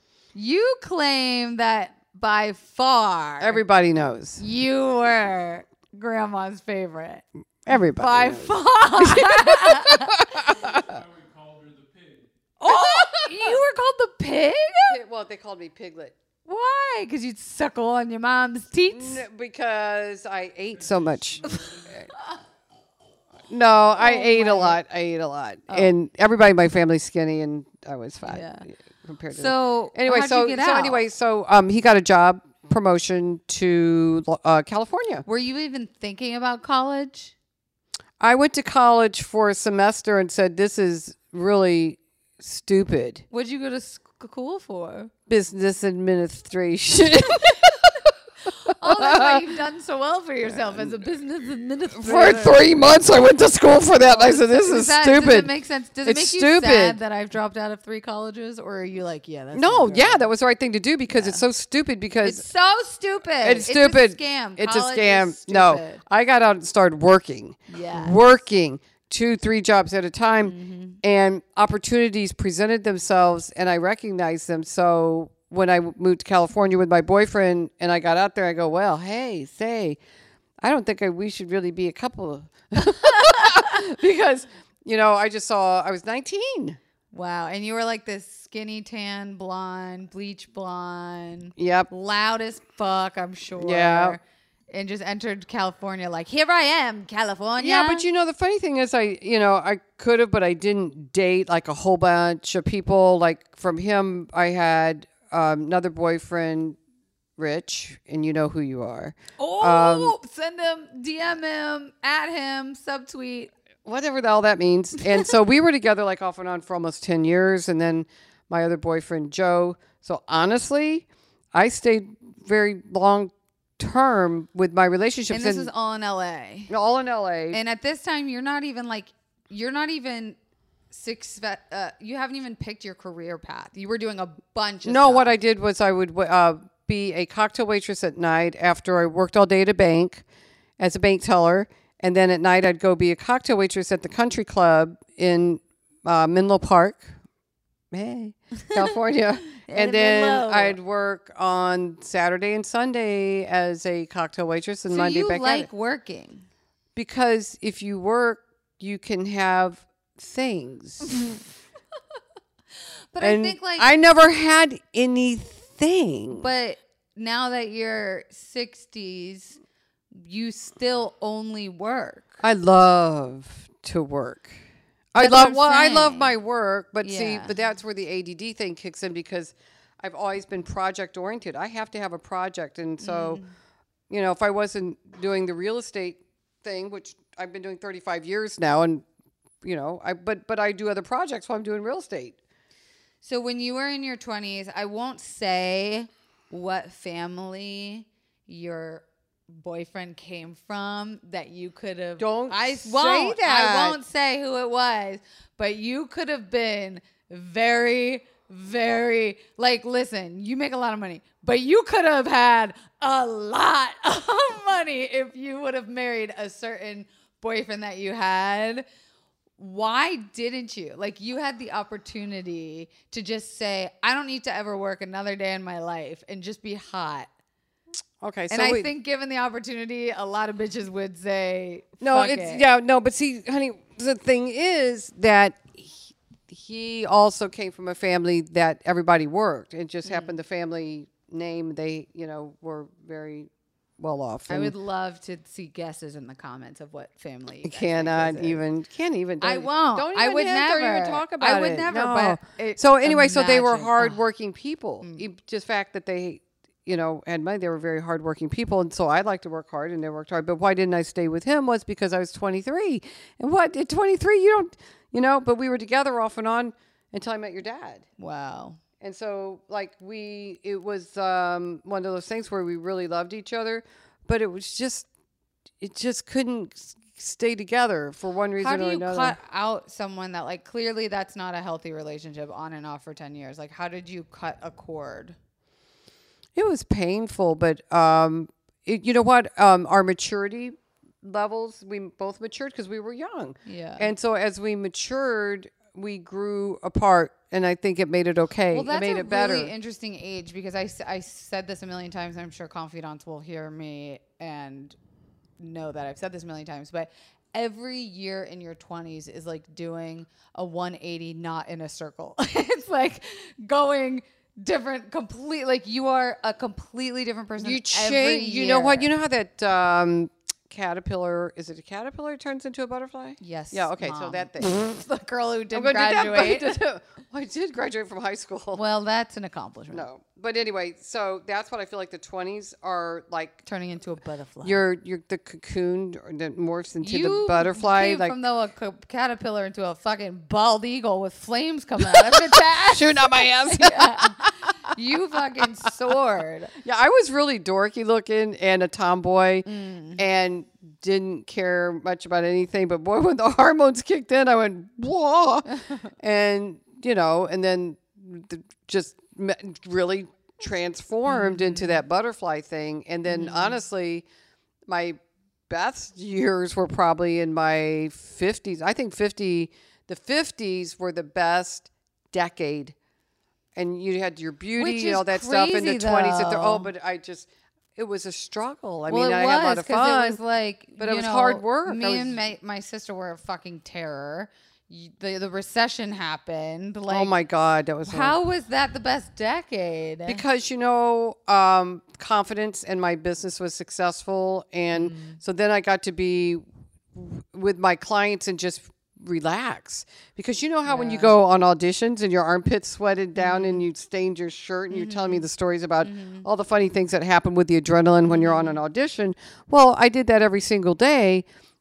You claim that by far Everybody knows. you were grandma's favorite. Everybody. By knows. far. I would call her the pig. oh, you were called the pig? Well, they called me Piglet Why? Because you'd suckle on your mom's teats? N- because I ate so much. no, I Oh ate a lot. I ate a lot, and everybody in my family's skinny, and I was fat Yeah. compared to. So anyway, how'd so you so get out? anyway, so um, he got a job promotion to uh, California. were you even thinking about college? I went to college for a semester and said, "This is really stupid." What'd you go to school for? Business administration. Oh, that's why you've done so well for yourself as a business for administrator. three months, I went to school for that. And I said, "This is Does that- stupid." Does it make sense? Does it It's make you stupid. sad that I've dropped out of three colleges, or are you like, yeah, that's No, not yeah, that was the right thing to do because it's so stupid because It's it's, so stupid. It's stupid. a scam. It's College a is scam. No. stupid. I got out and started working. Yes. Mm-hmm. Working two, three jobs at a time and opportunities presented themselves and I recognized them. So when I moved to California with my boyfriend and I got out there, I go, Well, hey, say, I don't think I, we should really be a couple because, you know, I just saw I was 19. Wow. And you were like this skinny, tan, blonde, bleach blonde, Yep. loud as fuck, I'm sure. Yeah. And just entered California like, here I am, California. Yeah, but you know the funny thing is, I you know I could have, but I didn't date like a whole bunch of people. Like from him, I had um, another boyfriend, Rich, and you know who you are. Oh, um, send him, DM him, at him, subtweet. whatever the hell that means. And so we were together like off and on for almost 10 years. And then my other boyfriend, Joe. So honestly, I stayed very long term with my relationships. And this was all in LA. all in LA. And at this time, you're not even like, you're not even six. Uh, you haven't even picked your career path. You were doing a bunch. of No, stuff. what I did was I would uh, be a cocktail waitress at night after I worked all day at a bank as a bank teller. And then at night, I'd go be a cocktail waitress at the country club in uh, Menlo Park, hey, California. and then Menlo. I'd work on Saturday and Sunday as a cocktail waitress and So Monday you back at like it. working. Because if you work, you can have things. But and I think like, I never had anything. but now that you're 60s, you still only work. I love to work. I That's love well, what I I'm love saying. my work, but see, Yeah. but that's where the ADD thing kicks in because I've always been project oriented. I have to have a project, and so Mm. you know, if I wasn't doing the real estate thing, which I've been doing 35 years now, and you know, I but but I do other projects while I'm doing real estate. So when you were in your 20s, I won't say what family your boyfriend came from that you could have. Don't I say won't, that. I won't say who it was, but you could have been very, very like. Listen, you make a lot of money, but you could have had a lot of money if you would have married a certain boyfriend that you had why didn't you? Like, you had the opportunity to just say, I don't need to ever work another day in my life and just be hot. Okay, so and I we- think, given the opportunity, a lot of bitches would say, No, "Fuck it's it." yeah, no, but see, honey, the thing is that he, he also came from a family that Mm. everybody worked. It just happened the family name they, you know, were very well off. I and would love to see guesses in the comments of what family. You guys cannot think is it. even can't even. I don't- won't. Don't even I would hint never. or even talk about I would it. never. No. But it- so anyway, so they were imagine. Mm. Ugh. hardworking people. E- Just fact that they, you know, had money. They were very hardworking people, and so I like to work hard, and they worked hard. But why didn't I stay with him? Was because I was 23, and what at 23 you don't, you know. But we were together off and on until I met your dad. Wow. And so, like, we, it was um, one of those things where we really loved each other, but it was just, it just couldn't s- stay together for one reason How do or you another. cut out someone that like clearly that's not a healthy relationship on and off for ten years? Like, how did you cut a cord? It was painful, but um, it, you know what? Um, our maturity levels, we both matured because we were young. Yeah. And so as we matured, we grew apart, and I think it made it okay. Well, that's it made a it better. really interesting age because I, s- I said this a million times. And I'm sure confidants will hear me and know that I've said this a million times. But every year in your 20s is like doing a 180 not in a circle. it's like going different, complete. Like you are a completely different person. you Every change. You know what? You year. know how that um, caterpillar is it a caterpillar turns into a butterfly? Yes. Yeah. Okay. So Mom. that thing. the girl who didn't But did that- graduate. I did graduate from high school. well, that's an accomplishment. no, but anyway, so that's what I feel like the twenties are like. Turning into a butterfly. You're you're the cocoon or that morphs into the butterfly, came like from the a ca- caterpillar into a fucking bald eagle with flames coming out of its ass. shooting out my ass. You fucking soared. Yeah, I was really dorky looking and a tomboy Mm. and didn't care much about anything. But boy, when the hormones kicked in, I went, whoa. and, you know, and then th- just me- really transformed Mm. into that butterfly thing. And then honestly, my best years were probably in my 50s. I think 50, the 50s were the best decade. And you had your Which beauty is and all that stuff in the crazy, 20s. and the- though. Oh, but I just, it was a struggle. I Uh-huh. Well, mean, it I was had a lot of 'cause fun. It was like, but it you was know, hard work. I Me was- and my, my sister were a fucking terror. Y- The the recession happened. Like, oh my God, that was hard. how was that the best decade? because you know um, confidence and my business was successful and Mm. so then i got to be w- with my clients and just relax because you know how when you go on auditions and your armpits sweated down and you stained your shirt and you're telling me the stories about all the funny things that happen with the adrenaline when you're on an audition well i did that every single day